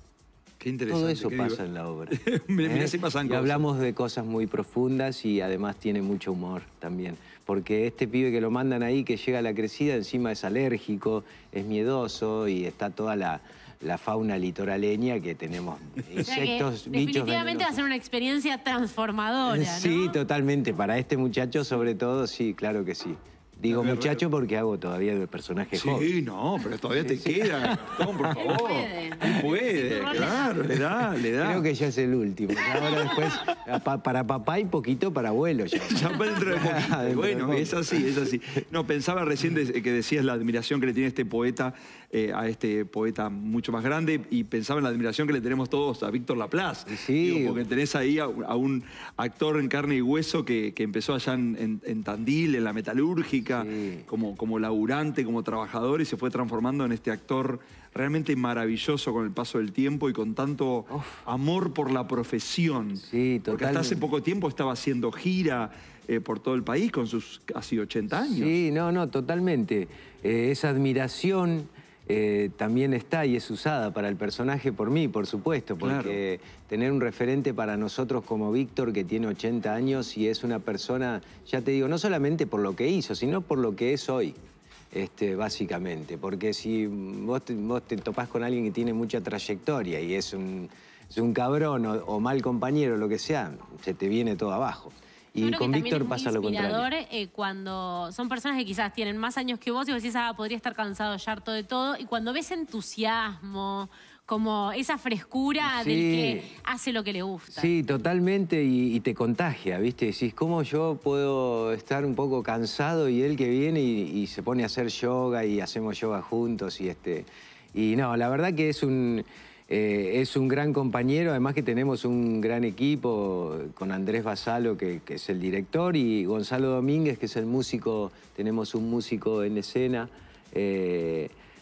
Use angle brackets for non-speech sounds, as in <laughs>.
Qué interesante. Todo eso pasa en la obra. Mirá, <laughs> mirá ¿Eh? si pasan y cosas. hablamos de cosas muy profundas y además tiene mucho humor también. Porque este pibe que lo mandan ahí, que llega a la crecida, encima es alérgico, es miedoso y está toda la, la fauna litoraleña que tenemos. <laughs> O sea que Insectos, bichos definitivamente va a ser una experiencia transformadora, ¿no? Sí, totalmente. Para este muchacho, sobre todo, sí, claro que sí. Digo muchacho porque hago todavía el personaje joven. Sí, no, pero todavía te queda, Gastón, por <laughs> favor. puede. Él puede, claro, le da, le da. Creo que ya es el último. Ya Ahora después, pa- para papá y poquito para abuelo ya. <laughs> Ya para <laughs> dentro de poquito. De Bueno, es así, es así. No, pensaba recién de- que decías la admiración que le tiene este poeta eh, a este poeta mucho más grande y pensaba en la admiración que le tenemos todos a Víctor Laplace. Sí. Digo, porque tenés ahí a, a un actor en carne y hueso que, que empezó allá en, en- en Tandil, en la metalúrgica, Sí. como, como laburante, como trabajador y se fue transformando en este actor realmente maravilloso con el paso del tiempo y con tanto amor por la profesión. Sí, Porque hasta hace poco tiempo estaba haciendo gira eh, por todo el país con sus casi 80 años. Sí, no, no, totalmente. Eh, esa admiración eh, también está y es usada para el personaje por mí, por supuesto, porque tener un referente para nosotros como Víctor, que tiene 80 años y es una persona, ya te digo, no solamente por lo que hizo, sino por lo que es hoy. Este, básicamente, porque si vos te, vos te topás con alguien que tiene mucha trayectoria y es un, es un cabrón o, o mal compañero, lo que sea, se te viene todo abajo. Yo Y creo con Víctor es pasa lo contrario. eh, cuando son personas que quizás tienen más años que vos y vos decís, ah, podría estar cansado ya harto de todo. Y cuando ves entusiasmo, como esa frescura del que hace lo que le gusta. Sí, totalmente, y, y te contagia, ¿viste? Decís, ¿cómo yo puedo estar un poco cansado y él que viene y, y se pone a hacer yoga y hacemos yoga juntos y este... Y no, la verdad que es un, eh, es un gran compañero, además que tenemos un gran equipo con Andrés Basalo, que, que es el director, y Gonzalo Domínguez, que es el músico, tenemos un músico en escena. eh,